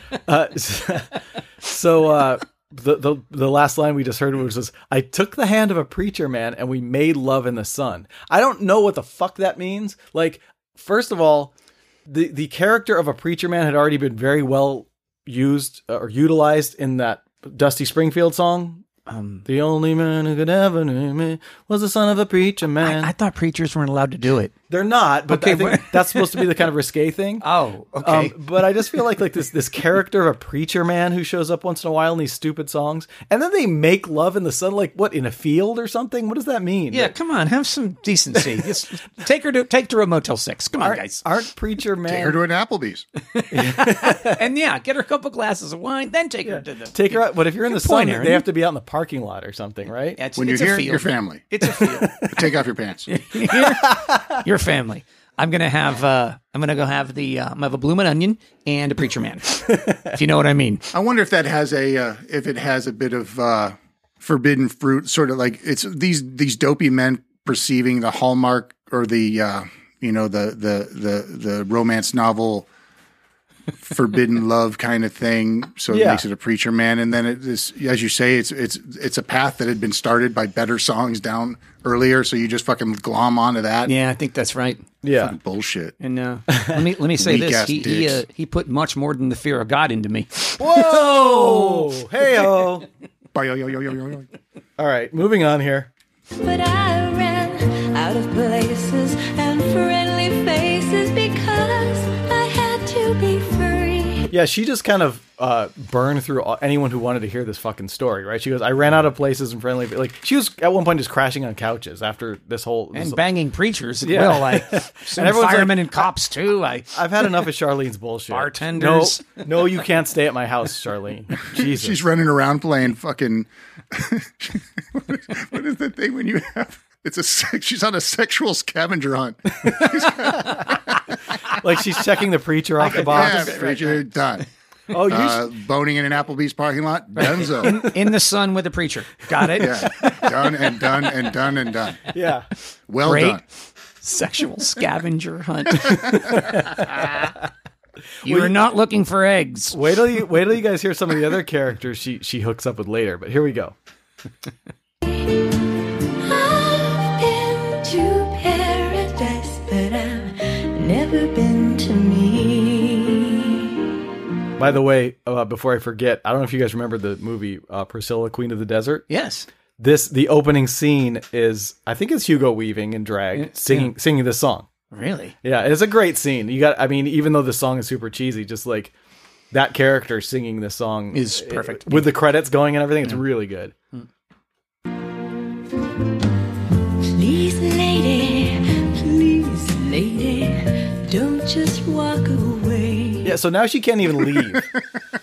Uh, so so, uh, the, the the last line we just heard was, was I took the hand of a preacher man and we made love in the sun. I don't know what the fuck that means. Like, first of all, the the character of a preacher man had already been very well used uh, or utilized in that Dusty Springfield song. Um, the only man who could ever know me was the son of a preacher man. I thought preachers weren't allowed to do it. They're not, but Okay, I think but- that's supposed to be the kind of risque thing. Oh, okay. Um, but I just feel like like this this character of a preacher man who shows up once in a while in these stupid songs, and then they make love in the sun, like what in a field or something. What does that mean? yeah, come on, have some decency. Just take her to take her to a Motel Six. Come on, aren't, guys, aren't preacher man Take her to an Applebee's. and yeah, get her a couple glasses of wine, then take her to the. take her out? But if you're in the Good point, sun, Aaron. they have to be out in the parking lot or something, right? It's- When you're it's a here, field. your family. It's a field. Take off your pants. your family. I'm gonna have. Uh, I'm gonna go have the. Uh, I'm gonna have a bloomin' onion and a preacher man. if you know what I mean. I wonder if that has a uh, if it has a bit of uh, forbidden fruit, sort of like it's these these dopey men perceiving the hallmark or the uh, you know the the the the romance novel forbidden love kind of thing. So it Yeah. makes it a preacher man, and then it is as you say, it's it's it's a path that had been started by better songs down earlier. So you just fucking glom onto that. Yeah, I think that's right. Yeah. Bullshit. And uh, let me let me say this: Weak-ass he he, dicks. uh, he put much more than the fear of God into me. Whoa! hey ho! Yo-yo-yo-yo-yo-yo. All right, moving on here. But I ran out of places and friendly faces because I had to be free. Yeah, she just kind of uh, burned through all, anyone who wanted to hear this fucking story, right? She goes, "I ran out of places and friendly." Like she was at one point just crashing on couches after this whole this And banging preachers at Yeah. will, like some everyone's firemen like, and cops too. I I've had enough of Charlene's bullshit. Bartenders. No, no, you can't stay at my house, Charlene. Jesus. She's running around playing fucking. what is the thing when you have? It's a sex, she's on a sexual scavenger hunt. like she's checking the preacher off the Yeah, box. preacher done. Oh, you Uh, boning in an Applebee's parking lot, donezo. in the sun with a preacher. Got it. yeah, done and done and done and done. sh- yeah. Well Great. done. Sexual scavenger hunt. You're not looking for eggs. Wait till you wait till you guys hear some of the other characters she she hooks up with later. But here we go. I've been to paradise, but I've never been to me. By the way, uh, before I forget, I don't know if you guys remember the movie uh, Priscilla, Queen of the Desert. Yes. This the opening scene is I think it's Hugo Weaving in drag singing singing this song. Really? Yeah, it's a great scene. You got I mean, even though the song is super cheesy, just like that character singing this song Is perfect. with the credits going and everything. It's really good. Please, lady, please, lady, don't just walk away. Yeah, so now she can't even leave.